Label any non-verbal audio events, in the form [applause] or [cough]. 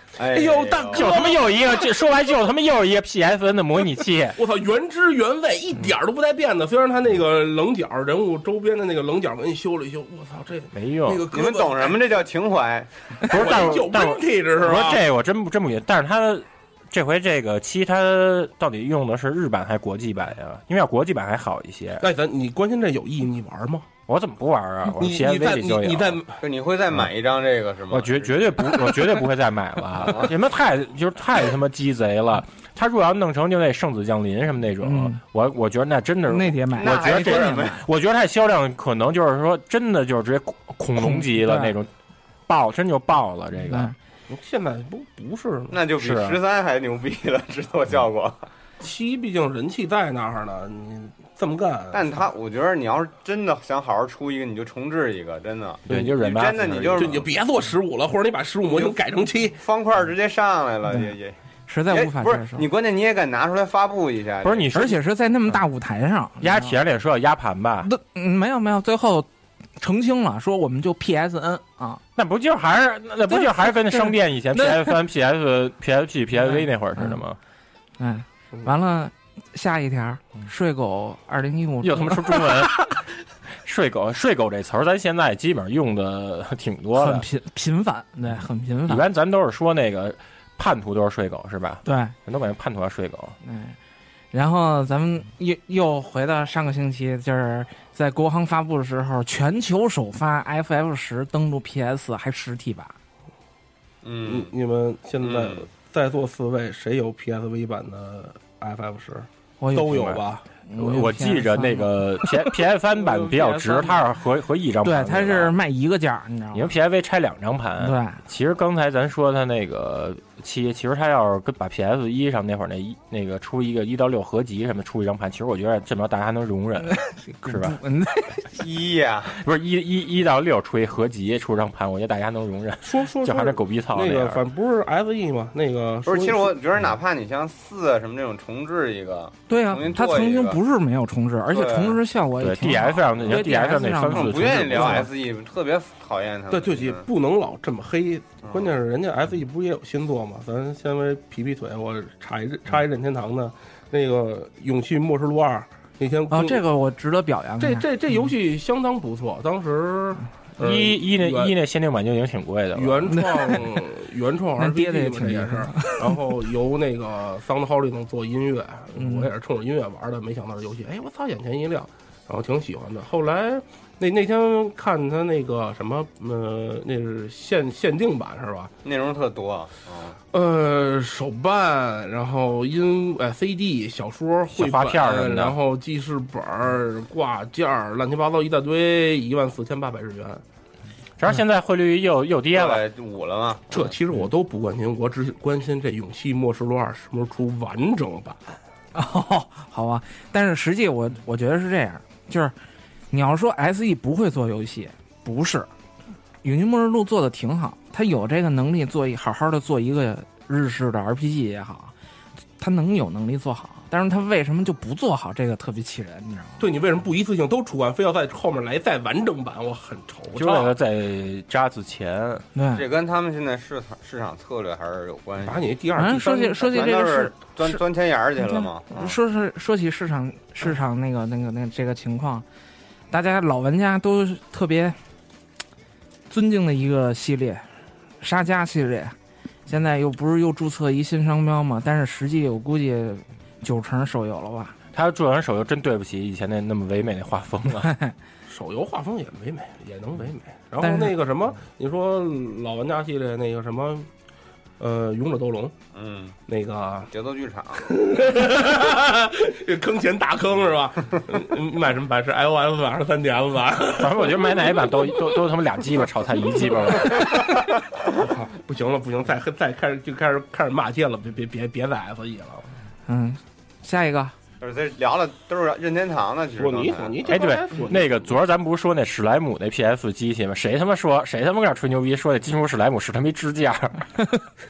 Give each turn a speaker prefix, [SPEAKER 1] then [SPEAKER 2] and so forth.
[SPEAKER 1] 哎
[SPEAKER 2] 呦大哥
[SPEAKER 3] 就他妈又一个，这说白就他妈又一个 P F N 的模拟器。
[SPEAKER 2] 我操，原汁原味，一点儿都不带变的。虽然他那个棱角人物周边的那个棱角给你修了一修，我操，这
[SPEAKER 3] 没
[SPEAKER 2] 那
[SPEAKER 3] 用，
[SPEAKER 2] 个
[SPEAKER 1] 你们懂什么？？这叫情怀。
[SPEAKER 3] 不是，但
[SPEAKER 2] 但
[SPEAKER 3] 是
[SPEAKER 2] 有
[SPEAKER 3] 但是
[SPEAKER 2] 问题，这是啊
[SPEAKER 3] 我说
[SPEAKER 2] 吧？
[SPEAKER 3] 这我真不真不也，但是他这回这个七，他到底用的是日版还是国际版呀？因为要国际版还好一些。
[SPEAKER 2] 哎，咱你关键这有意义，你玩吗？
[SPEAKER 3] 我怎么不玩啊？我
[SPEAKER 2] 你
[SPEAKER 3] P S
[SPEAKER 2] 你在
[SPEAKER 3] V 里
[SPEAKER 2] 你
[SPEAKER 3] 就
[SPEAKER 2] 你在
[SPEAKER 3] 有。
[SPEAKER 1] 就你会再买一张这个是吗？
[SPEAKER 3] 嗯我绝绝对不，我绝对不会再买
[SPEAKER 2] [laughs]
[SPEAKER 3] 了。什么太就是太他妈鸡贼了！他如果要弄成就那圣子降临什么那种
[SPEAKER 4] 嗯，
[SPEAKER 3] 我我觉得那真的是
[SPEAKER 4] 那得买，
[SPEAKER 1] 那还
[SPEAKER 4] 那真
[SPEAKER 1] 说
[SPEAKER 4] 得
[SPEAKER 1] 什么
[SPEAKER 4] 买
[SPEAKER 1] 呀。
[SPEAKER 3] 我觉得它的销量可能就是说，真的就是直接恐恐龙
[SPEAKER 2] 嗯
[SPEAKER 3] 级了
[SPEAKER 4] 恐
[SPEAKER 3] 那种，爆真就爆了这个
[SPEAKER 4] 嗯。
[SPEAKER 2] 现在不不是吗
[SPEAKER 1] 那就比
[SPEAKER 3] 是啊
[SPEAKER 1] 十三还牛逼了， [laughs] 制作效果。
[SPEAKER 2] 七，毕竟人气在那儿呢，你这么干，
[SPEAKER 1] 但他，我觉得你要是真的想好好出一个，你就重置一个，真的。
[SPEAKER 3] 对，就忍吧。
[SPEAKER 1] 真的你就是
[SPEAKER 2] 就你就别做十五了，或者你把十五模型改成七，
[SPEAKER 1] 方块直接上来了，也也
[SPEAKER 4] 实在
[SPEAKER 1] 也
[SPEAKER 4] 无法
[SPEAKER 1] 哎不是
[SPEAKER 4] 接受。
[SPEAKER 1] 你，关键你也敢拿出来发布一下，
[SPEAKER 3] 不是你说
[SPEAKER 4] 而且是在那么大舞台上，
[SPEAKER 3] 压啊
[SPEAKER 4] 铁
[SPEAKER 3] 铁脸说要压盘吧？
[SPEAKER 4] 都嗯没有没有，最后澄清了，说我们就 PSN 啊，
[SPEAKER 3] 那不就还是那那不就还是跟那商店以前 P
[SPEAKER 4] 对
[SPEAKER 3] S 三、P S P S P P S V 那会儿似的吗？
[SPEAKER 4] 嗯，完了下一条，睡狗二零一五，
[SPEAKER 3] 又他妈说中文。 [laughs] 睡狗，睡狗这词儿，咱现在基本上用的挺多
[SPEAKER 4] 很
[SPEAKER 3] 的。
[SPEAKER 4] 频频繁，对，很频
[SPEAKER 3] 一
[SPEAKER 4] 繁，
[SPEAKER 3] 般咱都是说那个叛徒都是睡狗是吧？
[SPEAKER 4] 对。
[SPEAKER 3] 咱都管叛徒叫睡狗。
[SPEAKER 4] 嗯，然后咱们又又回到上个星期，就是在国行发布的时候，全球首发 FF 十登陆 PS 还实体版，
[SPEAKER 1] 嗯
[SPEAKER 2] 你，你们现在
[SPEAKER 1] 嗯
[SPEAKER 2] 在座四位谁有 PSV 版的 FF 十？
[SPEAKER 4] 我
[SPEAKER 2] 都有
[SPEAKER 3] 明白
[SPEAKER 2] 吧？
[SPEAKER 3] 我我记着那，个 P P S 三版比较值，它是合合一张
[SPEAKER 4] 我有 PS3 对，
[SPEAKER 3] 盘的吧。
[SPEAKER 4] 它是卖一个价儿，你知道
[SPEAKER 3] 你们
[SPEAKER 4] 吗？
[SPEAKER 3] P S V 拆两张盘，
[SPEAKER 4] 对，
[SPEAKER 3] 其实刚才咱说它那个七，其实它要是跟把 PS 一上那会儿那一那个出一个一到六合集什么出一张盘，其实我觉得这么着大家还能容
[SPEAKER 2] [laughs]
[SPEAKER 3] 忍，
[SPEAKER 4] [laughs]
[SPEAKER 3] 是吧？
[SPEAKER 4] 嗯
[SPEAKER 1] 一呀，
[SPEAKER 3] 不是一一一到六出一合集出张盘，我觉得大家能容忍，
[SPEAKER 2] 说说
[SPEAKER 3] 就还是
[SPEAKER 2] 是
[SPEAKER 3] 狗逼操
[SPEAKER 2] 那
[SPEAKER 3] 样
[SPEAKER 2] 个，反正不是 SE 嘛，那个
[SPEAKER 1] 不是，
[SPEAKER 2] 说
[SPEAKER 1] 其实我觉得哪怕你像四啊什么这种重置一个，
[SPEAKER 4] 对啊
[SPEAKER 1] 重新，做
[SPEAKER 4] 它曾
[SPEAKER 1] 一
[SPEAKER 4] 经
[SPEAKER 1] 个
[SPEAKER 4] 不是没有重置，而且
[SPEAKER 1] 对
[SPEAKER 4] 重置效果也
[SPEAKER 3] 对
[SPEAKER 4] 挺
[SPEAKER 3] D
[SPEAKER 4] 好
[SPEAKER 3] S 上那
[SPEAKER 4] 对
[SPEAKER 3] D S 上那
[SPEAKER 4] DS 上
[SPEAKER 1] 我
[SPEAKER 3] 三四
[SPEAKER 1] 不愿意聊
[SPEAKER 3] 重置
[SPEAKER 1] SE，特别讨厌他们。
[SPEAKER 2] 对对起
[SPEAKER 1] 嗯
[SPEAKER 2] 不能老这么黑。
[SPEAKER 1] 嗯
[SPEAKER 2] 关键是人家 SE 不是也有新作嘛？咱先为皮皮腿，我插一插一任天堂的那个《勇气末世录二》那天
[SPEAKER 4] 啊，
[SPEAKER 2] 公
[SPEAKER 4] 这个我值得表扬一下。
[SPEAKER 3] 嗯
[SPEAKER 2] 这这这游戏相当不错，当时呃
[SPEAKER 3] 一一那
[SPEAKER 2] 原
[SPEAKER 3] 一那限定版就已经挺贵的了，
[SPEAKER 2] 原
[SPEAKER 3] [laughs]
[SPEAKER 2] 创原创
[SPEAKER 4] 那
[SPEAKER 2] RPG
[SPEAKER 4] 爹的也
[SPEAKER 2] 嘛
[SPEAKER 4] 挺
[SPEAKER 2] 这也
[SPEAKER 4] 厉害
[SPEAKER 2] 是，然后由那个 Sound h o l i n 做音乐，
[SPEAKER 4] 嗯
[SPEAKER 2] 我也是冲着音乐玩的，没想到这游戏，哎，我操，眼前一亮，然后挺喜欢的。后来那那天看他那个什么，呃，那是限限定版是吧？
[SPEAKER 1] 内容特多啊，嗯
[SPEAKER 2] 呃，手办，然后音哎 CD 小说绘
[SPEAKER 3] 小
[SPEAKER 2] 本
[SPEAKER 3] 发片儿什么的
[SPEAKER 2] 然后记事本儿、挂件儿，乱七八糟一大堆，一万四千八百日元。
[SPEAKER 3] 主要现在汇率又又跌了，
[SPEAKER 1] 后来五了嘛，
[SPEAKER 2] 这其实
[SPEAKER 4] 嗯
[SPEAKER 2] 我都不关心，我只关心这《勇气末世录二》什么时候出完整版。
[SPEAKER 4] 哦， [laughs] 好吧，但是实际我我觉得是这样，就是你要说 S E 不会做游戏，不是，《永劫末日录》做的挺好，他有这个能力做一好好的做一个日式的 R P G 也好，他能有能力做好，但是他为什么就不做好？这个特别气人，你知道吗？
[SPEAKER 2] 对你为什么不一次性都出完，非要在后面来再完整版？我很惆
[SPEAKER 3] 就为了
[SPEAKER 2] 怅。
[SPEAKER 3] 在扎子钱，
[SPEAKER 4] 对，
[SPEAKER 1] 这跟他们现在市场市场策略还是有关系
[SPEAKER 2] 把。你第
[SPEAKER 4] 反
[SPEAKER 2] 二、
[SPEAKER 4] 正
[SPEAKER 2] 第
[SPEAKER 4] 嗯说
[SPEAKER 2] 三
[SPEAKER 4] 起说起
[SPEAKER 1] 咱
[SPEAKER 4] 这
[SPEAKER 1] 都
[SPEAKER 4] 个
[SPEAKER 1] 是
[SPEAKER 4] 事，
[SPEAKER 1] 钻
[SPEAKER 4] 是
[SPEAKER 1] 钻天眼儿去了嘛？啊
[SPEAKER 4] 说是说起市场市场那个那个那个这个情况，大家老玩家都特别尊敬的一个系列，沙加系列，现在又不是又注册一新商标嘛？但是实际我估计九成手游了吧？
[SPEAKER 3] 他做完手游真对不起以前那那么唯美的画风
[SPEAKER 2] [laughs]
[SPEAKER 3] 了，
[SPEAKER 2] 手游画风也唯美，也能唯美。然
[SPEAKER 4] 但
[SPEAKER 2] 后
[SPEAKER 4] 是
[SPEAKER 2] 那个什么，你说老玩家系列那个什么，呃，《勇者斗龙》
[SPEAKER 1] 嗯，
[SPEAKER 2] 那个 [laughs]
[SPEAKER 1] 节奏剧场，
[SPEAKER 2] 坑钱大坑是吧？嗯买什么版是 iOS 版还是三 DS 版？ [laughs]
[SPEAKER 3] 反正我觉得买哪一版都都都他妈俩鸡巴炒菜一鸡巴了。
[SPEAKER 2] 操不行了，不行，再再开始就开始开始骂街了，别别别别再 SE 了。
[SPEAKER 4] 嗯，下一个
[SPEAKER 1] 就是这聊的都是任天堂的，其实
[SPEAKER 2] 索尼
[SPEAKER 1] 刚才
[SPEAKER 2] 索尼这
[SPEAKER 3] 哎，对
[SPEAKER 2] 刚才索，尼
[SPEAKER 3] 那个昨儿咱不是说那史莱姆那 PS 机器吗？谁他妈说谁他妈跟那吹牛逼说那金属史莱姆是他妈一支架？